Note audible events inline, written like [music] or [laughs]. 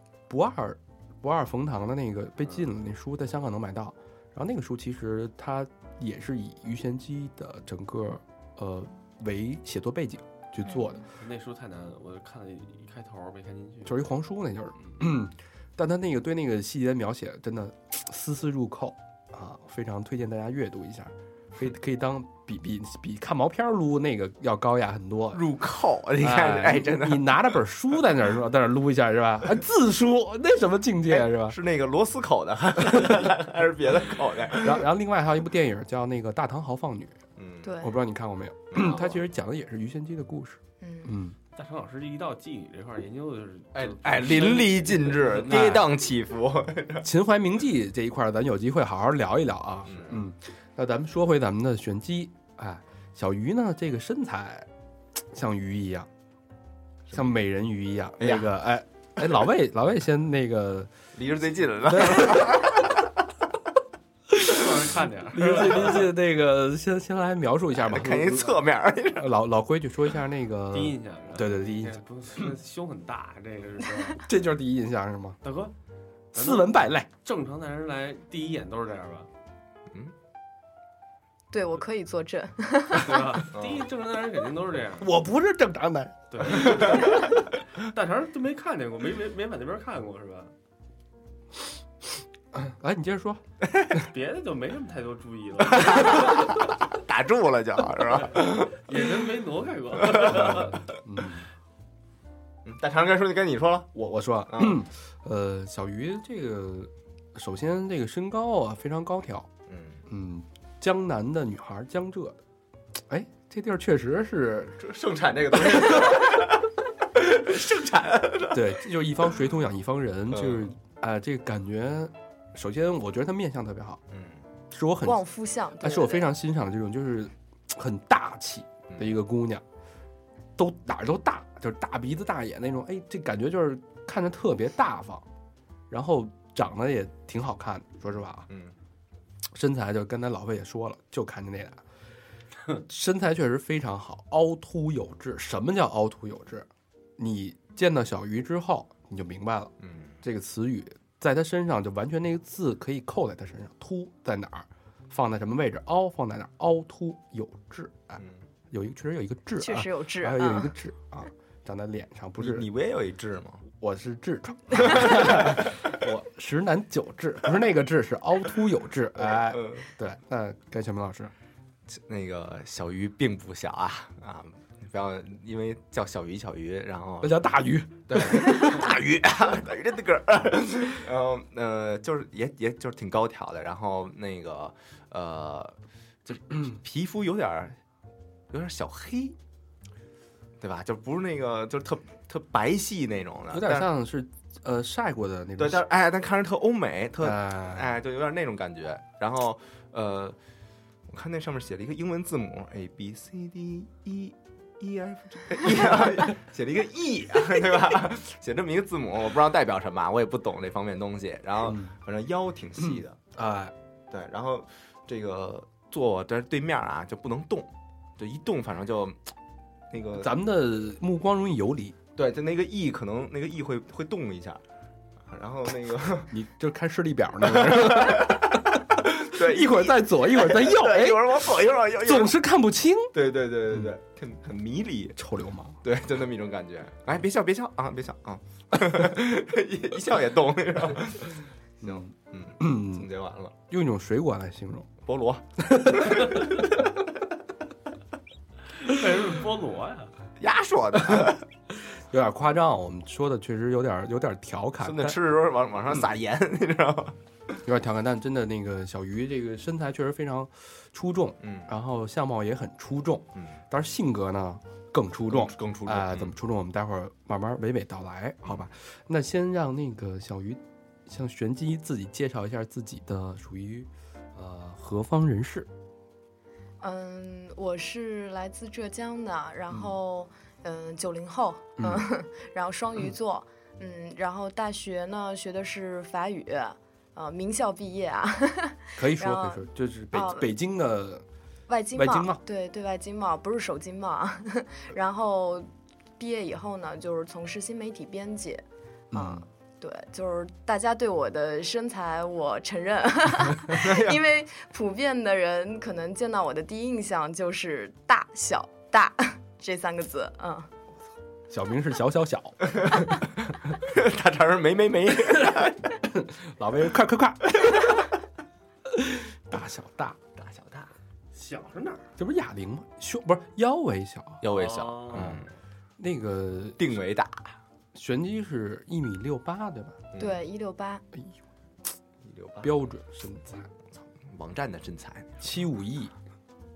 不二不二冯唐的那个被禁了那书，在香港能买到。然后那个书其实它也是以鱼玄机的整个呃为写作背景去做的，那书太难了，我看了一开头没看进去。就是一黄书那就是。嗯但他那个对那个细节的描写真的丝丝入扣啊，非常推荐大家阅读一下，可以可以当比比比看毛片儿撸那个要高雅很多。入扣， [laughs] 你看，哎，真的你拿着本书在那儿说，在那儿撸一下是吧？啊，字书那什么境界啊是吧？是那个螺丝口的 [laughs] 还是别的口的？然后，然后另外还有一部电影叫那个《大唐豪放女》，嗯， [laughs] 对我，不知道你看过没有？它其实讲的也是鱼玄机的故事。嗯，嗯，大成老师这一到妓女这块儿研究的就是，哎就是哎，淋漓尽致，跌宕起伏。嗯秦淮名妓这一块儿，咱有机会好好聊一聊啊。是嗯，那咱们说回咱们的玄机，哎，小鱼呢，这个身材像鱼一样，像美人鱼一样。哎呀那个，哎哎，老魏，老魏先那个离着最近了，让人看啊点儿。离最离最那个，先先来描述一 [laughs] 下吧。 [laughs] 看一侧面儿，老老规矩，说一下那个第一，印象是吧，对对，第一印这象，不是胸很大，这个是这就是第一印象是吗？大哥，咱斯文败类，正常男人来第一眼都是这样吧，对我可以作证。对嗯吧？第一 [laughs] 正常男人肯定都是这样，我不是正常 [laughs] 男。对。大肠都没看见过，没没没往那边看过是吧？嗯哎，你接着 [laughs] 说，别的就没什么太多注意了，打住了就，是吧？眼神没挪开过。嗯，嗯大长该说就该你说了。我我说啊，啊，呃，小鱼这个，首先这个身高啊非常高挑，嗯，嗯，江南的女孩，江浙，哎，这地儿确实 [laughs] 是这盛产这个东西，对，这就是一方水土养一方嗯人，就是啊、这个感觉，首先我觉得她面相特别好， [laughs] 嗯，是我很，望夫相，哎，对是我非对常欣赏的这种，就是很大气的一个姑娘，都哪儿都大，就是大鼻子大眼那种，哎，这感觉就是看着特别大方，然后长得也挺好看的，说实话啊，嗯，身材就刚才老魏也说了，就看见那俩，身材确实非常好，凹凸有致。什么叫凹凸有致？你见到小鱼之后，你就明白了嗯，这个词语在他身上就完全那个字可以扣在他身上，凸在哪儿，放在什么位置，凹放在哪儿，凹凸有致。哎，嗯有一个确实有一个致、啊，确实有痣还有有一啊个。痣啊，长在脸上，不你是你不也有一痣吗？我是痔疮，我十男九痔，不是那个痔，是凹凸有致。哎，嗯对，那该小明老师，那个小鱼并不小啊啊！你不要因为叫小鱼小鱼，然后那叫大鱼，对大鱼 [laughs] 大鱼这个儿， [laughs] 然后呃就是也也就是挺高挑的，然后那个呃就是 [clears throat] 皮肤有点儿有点儿小黑，对吧？就不是那个就是特特白皙那种的，有点但是像是呃晒过的那种。对，但是哎，但看着特欧美，特哎，哎，就有点那种感觉。然后，呃，我看那上面写了一个英文字母 A B C D E E F G，哎写了一个 E，对吧？写这么一个字母，我不知道代表什么，我也不懂这方面东西。然后，嗯反正腰挺细的，哎，对。然后这个坐我这对面啊，就不能动，就一动，反正就那个咱们的目光容易游离，对，就那个 E 可能那个 E 会会动一下。然后那个你就看视力表那个，对一会儿在左，一会儿在右，对哎一，会儿往左，一会儿往右，一会儿总是看不清，对对对对嗯对，很很迷离，臭流氓。对，就那么一种感觉。哎，别笑，别笑啊，别笑啊， [laughs] 一一笑也动，你知道吗？行，嗯，总嗯，结完了，用一种水果来形容，菠萝为什么是菠萝呀？鸭说的，有点夸张啊。我们说的确实有点有点调侃，孙子但吃的时候往往上嗯撒盐，你知道吗？有点调侃，但真的那个小鱼这个身材确实非常出众，嗯然后相貌也很出众，嗯，但是性格呢更出出众。更出众嗯啊、怎么？ [laughs] 出众？我们待会儿慢慢娓娓道来，好吧？那先让那个小鱼，向玄机自己介绍一下自己的属于，呃，何方人士？嗯，我是来自浙江的，然后嗯九零后，嗯， [laughs] 然后双鱼座，嗯，然后大学呢学的是法语，呃，名校毕业啊， [laughs] 可以说，然后可以说，就是北、哦北京的，外经外贸，经贸对对外经贸，不是首经贸啊。 [laughs] 然后毕业以后呢，就是从事新媒体编辑，啊嗯，对，就是大家对我的身材，我承 [laughs] 认，因为普遍的人可能见到我的第一印象就是大小大 [laughs] 这三个字，嗯，小名是小小小，大肠儿没没没，老魏，快快快，大小大，大小大，小是哪儿？这不是哑铃吗？胸不是腰围小，腰围小，哦嗯，那个腚围大，玄机是一米六八，对吧？嗯，对，一六八，哎呦，一六八，标准身材，网站的身材，七五一